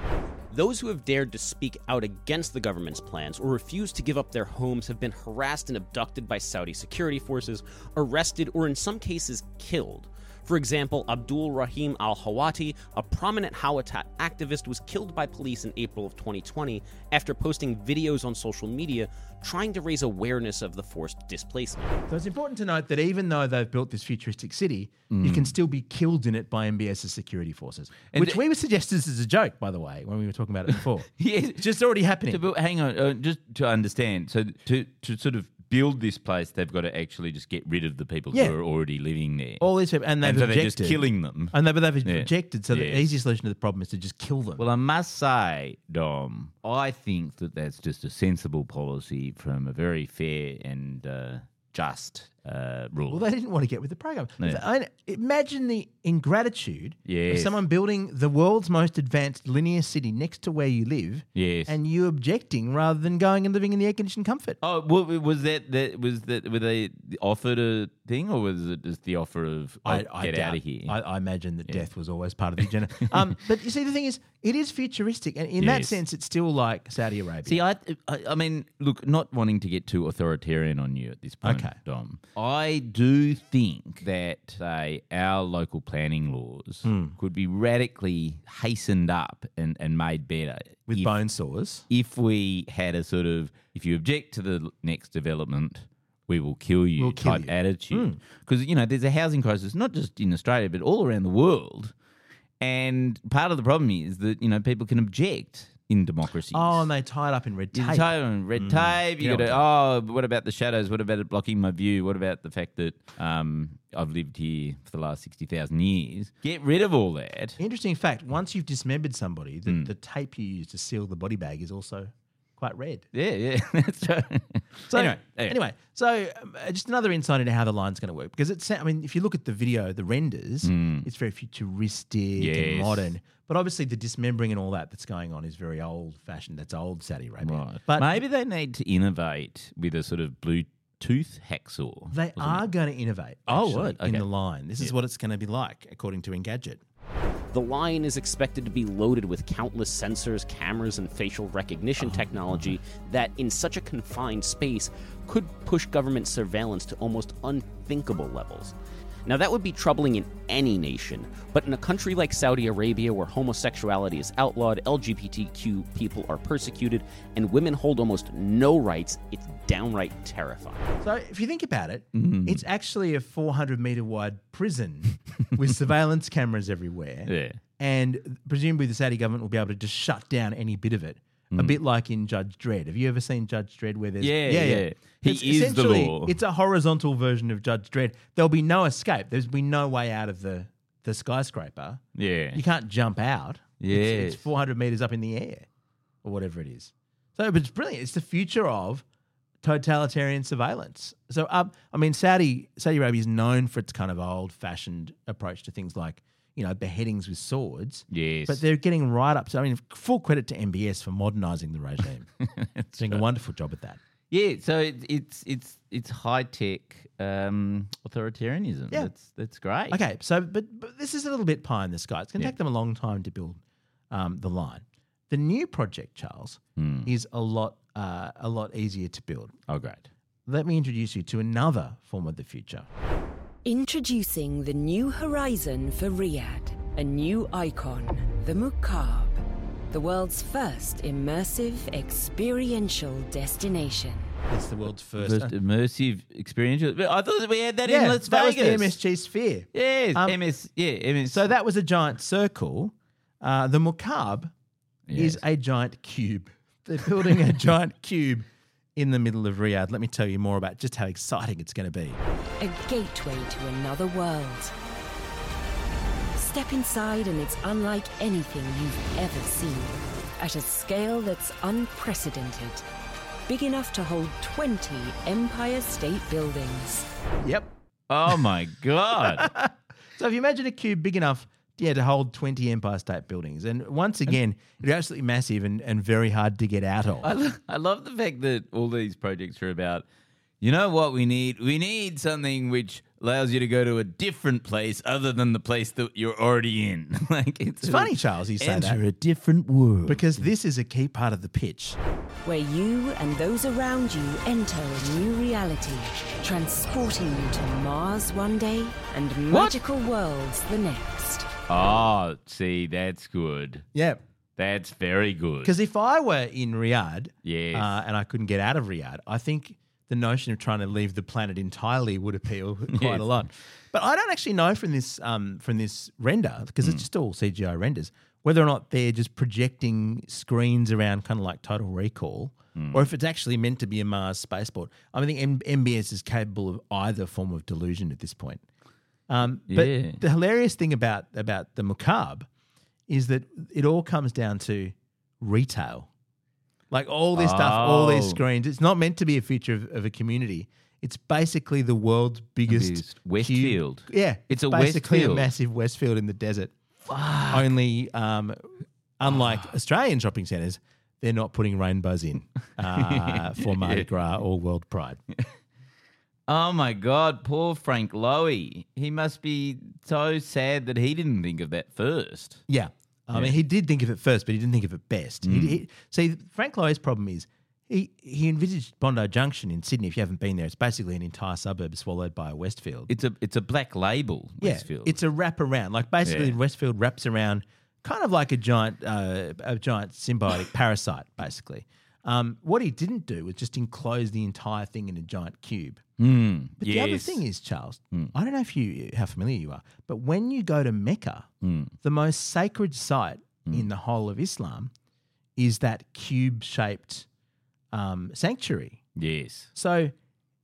Those who have dared to speak out against the government's plans or refused to give up their homes have been harassed and abducted by Saudi security forces, arrested, or in some cases killed. For example, Abdul Rahim Al Hawati, a prominent Hawatat activist, was killed by police in April of 2020 after posting videos on social media trying to raise awareness of the forced displacement. So it's important to note that even though they've built this futuristic city, you can still be killed in it by MBS's security forces, Mm. And which th- we would suggest this is a joke, by the way, when we were talking about it before. Yes. It's just already happening. To build, hang on, uh, just to understand. So to to sort of build this place, they've got to actually just get rid of the people Yeah. who are already living there. All these people, and they've and so they're just objected. killing them. And they, but they've Yeah. objected. So Yes. the easiest solution to the problem is to just kill them. Well, I must say, Dom, I think that that's just a sensible policy from a very fair and uh, just uh, ruler. Well, they didn't want to get with the program. Yeah. I- imagine the ingratitude of Yes. someone building the world's most advanced linear city next to where you live, Yes. and you objecting rather than going and living in the air conditioned comfort. Oh, well, was that that was that were they offered a thing, or was it just the offer of oh, get doubt- out of here? I, I imagine that death was always part of the agenda. um, but you see, the thing is, it is futuristic, and in that Yes. sense, it's still like Saudi Arabia. See, I, I, I mean, look, not wanting to get too authoritarian on you at this point, Okay. Dom. I do think that say our local planning laws could be radically hastened up and, and made better with if, bone saws. if we had a sort of if you object to the next development. We will kill you Hmm. We'll kill type you. attitude. Because, you know, there's a housing crisis, not just in Australia, but all around the world. And part of the problem is that, you know, people can object in democracies. Oh, and they tie it up in red You tape. tie it on red tape. You Mm. got Yeah, to, oh, but what about the shadows? What about it blocking my view? What about the fact that um, I've lived here for the last 60,000 years? Get rid of all that. Interesting fact: once you've dismembered somebody, Hmm. the, the tape you use to seal the body bag is also quite red. Yeah, yeah. That's right. So anyway, anyway, so um, uh, just another insight into how the line's going to work because it's. I mean, if you look at the video, the renders, it's very futuristic and Mm. Yes. modern. But obviously, the dismembering and all that that's going on is very old-fashioned. That's old Saudi Arabia. Right. But Maybe they need to innovate with a sort of Bluetooth hacksaw. they are going to innovate. Oh, actually, right. in Okay. the line, this is what it's going to be like, according to Engadget. The line is expected to be loaded with countless sensors, cameras, and facial recognition technology that, in such a confined space, could push government surveillance to almost unthinkable levels. Now, that would be troubling in any nation, but in a country like Saudi Arabia, where homosexuality is outlawed, LGBTQ people are persecuted, and women hold almost no rights, it's downright terrifying. So if you think about it, Mm. it's actually a 400 meter wide prison with surveillance cameras everywhere. Yeah. And presumably the Saudi government will be able to just shut down any bit of it. A bit like in Judge Dredd. Have you ever seen Judge Dredd where there's Mm. Yeah, yeah. He is the essentially- law. It's a horizontal version of Judge Dredd. There'll be no escape. There'll be no way out of the the skyscraper. Yeah. You can't jump out. It's, Yes. it's 400 meters up in the air or whatever it is. So, but it's brilliant. It's the future of totalitarian surveillance. So, um, I mean, Saudi Saudi Arabia is known for its kind of old fashioned approach to things like, you know, beheadings with swords. Yes. But they're getting right up. So, I mean, full credit to MBS for modernizing the regime. Doing a wonderful job at that. Yeah, so it, it's it's it's high tech um, authoritarianism. Yeah. That's that's great. Okay, so but, but this is a little bit pie in the sky. It's going to take them a long time to build um, the line. The new project, Charles, is a lot uh, a lot easier to build. Hmm. Oh, great. Let me introduce you to another form of the future. Introducing the new horizon for Riyadh, a new icon, the Muqab, the world's first immersive experiential destination. It's the world's first. Most immersive experiential. but I thought that we had that in yeah, Las that was the Vegas. MSG sphere. Yes, Um, MS. Yeah, MS. So that was a giant circle. Uh, the macabre Yes. is a giant cube. They're building a giant cube in the middle of Riyadh. Let me tell you more about just how exciting it's going to be. a gateway to another world. Step inside, and it's unlike anything you've ever seen, at a scale that's unprecedented. Big enough to hold 20 Empire State Buildings. Yep. oh my god. So if you imagine a cube big enough, yeah, to hold 20 Empire State Buildings. And once again, it's absolutely massive and, and very hard to get out of. I, lo- I love the fact that all these projects are about, you know what we need? We need something which allows you to go to a different place other than the place that you're already in. like it's, It's funny, Charles, you say Enter that. a different world. Because this is a key part of the pitch. where you and those around you enter a new reality, transporting you to Mars one day and magical worlds the next. oh, see, that's good. Yeah. That's very good. Because if I were in Riyadh, Yes. uh, and I couldn't get out of Riyadh, I think the notion of trying to leave the planet entirely would appeal quite Yes. a lot. But I don't actually know from this um, from this render because Mm. it's just all CGI renders whether or not they're just projecting screens around, kind of like Total Recall, Mm. or if it's actually meant to be a Mars spaceport. I mean, I think M- MBS is capable of either form of delusion at this point. Um, Yeah. But the hilarious thing about about the macabre is that it all comes down to retail. Like all this stuff, all these Oh. screens. It's not meant to be a feature of, of a community. It's basically the world's biggest Biggest cube- Westfield. Yeah, It's a basically a Westfield. massive Westfield in the desert. Only, um, unlike Ah. Australian shopping centres, they're not putting rainbows in uh, for Mardi Gras or World Pride. oh my god, poor Frank Lowy. He must be so sad that he didn't think of that first. Yeah. I mean, he did think of it first, but he didn't think of it best. He, he, see, Frank Lloyd's problem is he, he envisaged Bondi Junction in Sydney. If you haven't been there, it's basically an entire suburb swallowed by a Westfield. It's a it's a black label, yeah, Westfield. It's a wrap around. Like basically, Yeah. Westfield wraps around kind of like a giant, uh, a giant symbiotic parasite, basically. Um, what he didn't do was just enclose the entire thing in a giant cube. But the other Hmm, Yes. Hmm. thing is, Charles, I don't know if you how familiar you are, but when you go to Mecca, Hmm. the most sacred site in the whole of Islam is that cube-shaped um, sanctuary. yes. So